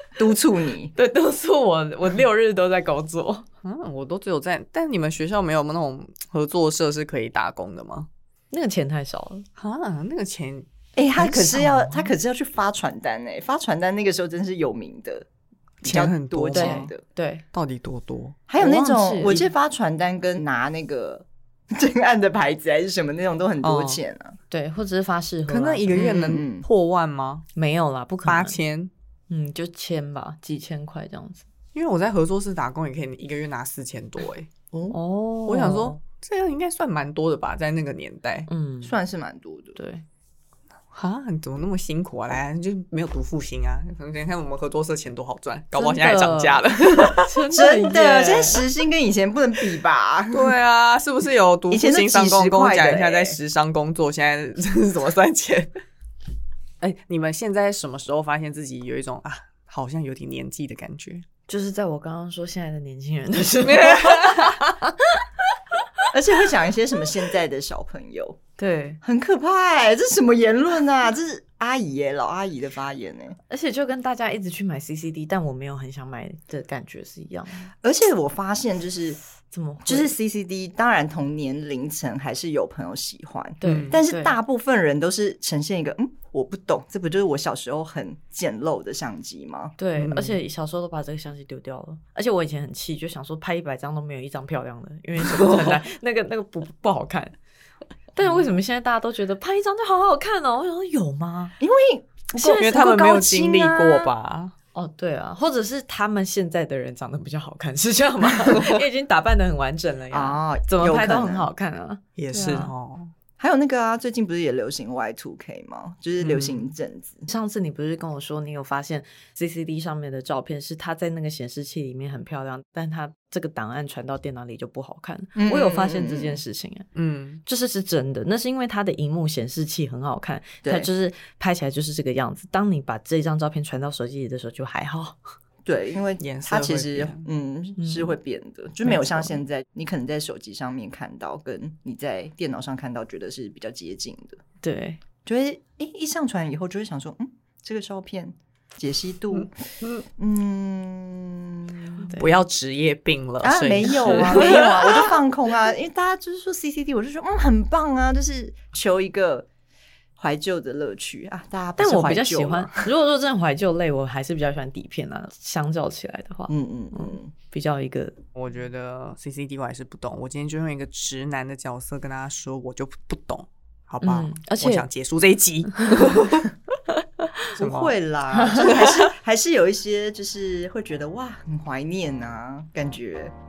督促你。对，都是我我六日都在工作。嗯，我都只有在。但你们学校没有那种合作社是可以打工的吗？那个钱太少了，啊，那个钱哎，他可是要他可是要去发传单哎，发传单那个时候真是有名的，比较钱很多多吗钱的。对，到底多多？还有那我忘记种，了我记得发传单跟拿那个正案的牌子还是什么那种都很多哦钱啊。对，或者是发誓可那一个月能破万吗？没有啦，不可能八，千？嗯，就千吧，几千块这样子。因为我在合作社打工也可以一个月拿四千多哎、哦，哦，我想说，这样应该算蛮多的吧，在那个年代。嗯，算是蛮多的。对，啊，你怎么那么辛苦啊？来啊，你就没有读复兴啊？你看我们合作社钱多好赚，搞不好现在还涨价了。 真的，现真在时薪跟以前不能比吧？ 对啊，是不是有读以复前兴是几商十工？跟我块的讲一下，欸在时商工作现在这是怎么算钱？哎、你们现在什么时候发现自己有一种啊，好像有点年纪的感觉？就是在我刚刚说现在的年轻 人的时候，而且会讲一些什么现在的小朋友，对，很可怕哎、这是什么言论啊？ 这是阿姨耶、老阿姨的发言哎、而且就跟大家一直去买 CCD，但我没有很想买的感觉是一样的，而且我发现就是怎么会就是 CCD，当然同年龄层还是有朋友喜欢，对、嗯但是对大部分人都是呈现一个嗯，我不懂，这不就是我小时候很简陋的相机吗？对，嗯而且小时候都把这个相机丢掉了，而且我以前很气，就想说拍一百张都没有一张漂亮的，因为什么很难，那个那个不不好看。但是为什么现在大家都觉得拍一张就好好看哦？我想说有吗？因为现在因为谁他会们没高有清经历啊过吧？哦，对啊，或者是他们现在的人长得比较好看， 是这样 吗？因为已经打扮的很完整了呀，啊，怎么有拍都可很能好看啊。也对是啊哦，还有那个啊，最近不是也流行 Y two K 吗？就是流行一嗯阵子。上次你不是跟我说你有发现 CCD 上面的照片是它在那个显示器里面很漂亮，但它这个档案传到电脑里就不好看。嗯我有发现这件事情、欸，嗯，就是是真的，那是因为它的荧幕显示器很好看，对它就是拍起来就是这个样子。当你把这张照片传到手机里的时候，就还好。 对，因为颜色它其会实变嗯是嗯会变的，就没有像没错现在你可能在手机上面看到，跟你在电脑上看到觉得是比较接近的，对，就会诶一上传以后就会想说，嗯，这个照片解析度，嗯。对不要职业病了，啊，摄影没有啊，师没有啊，我就放空啊，因为大家就是说 CCD，我就说嗯，很棒啊，就是求一个怀旧的乐趣啊，大家不但是我怀比较旧喜嘛欢， 如果说真的怀旧类，我还是比较喜欢底片啊。相较起来的话，嗯嗯嗯，比较一个 我觉得 C C D 我还是不懂。我今天就用一个直男的角色跟大家说，我就不不懂，好吧？嗯而且我想结束这一集。 什不么会啦， 就是还是还是有一些就是会觉得哇，很怀念啊，感觉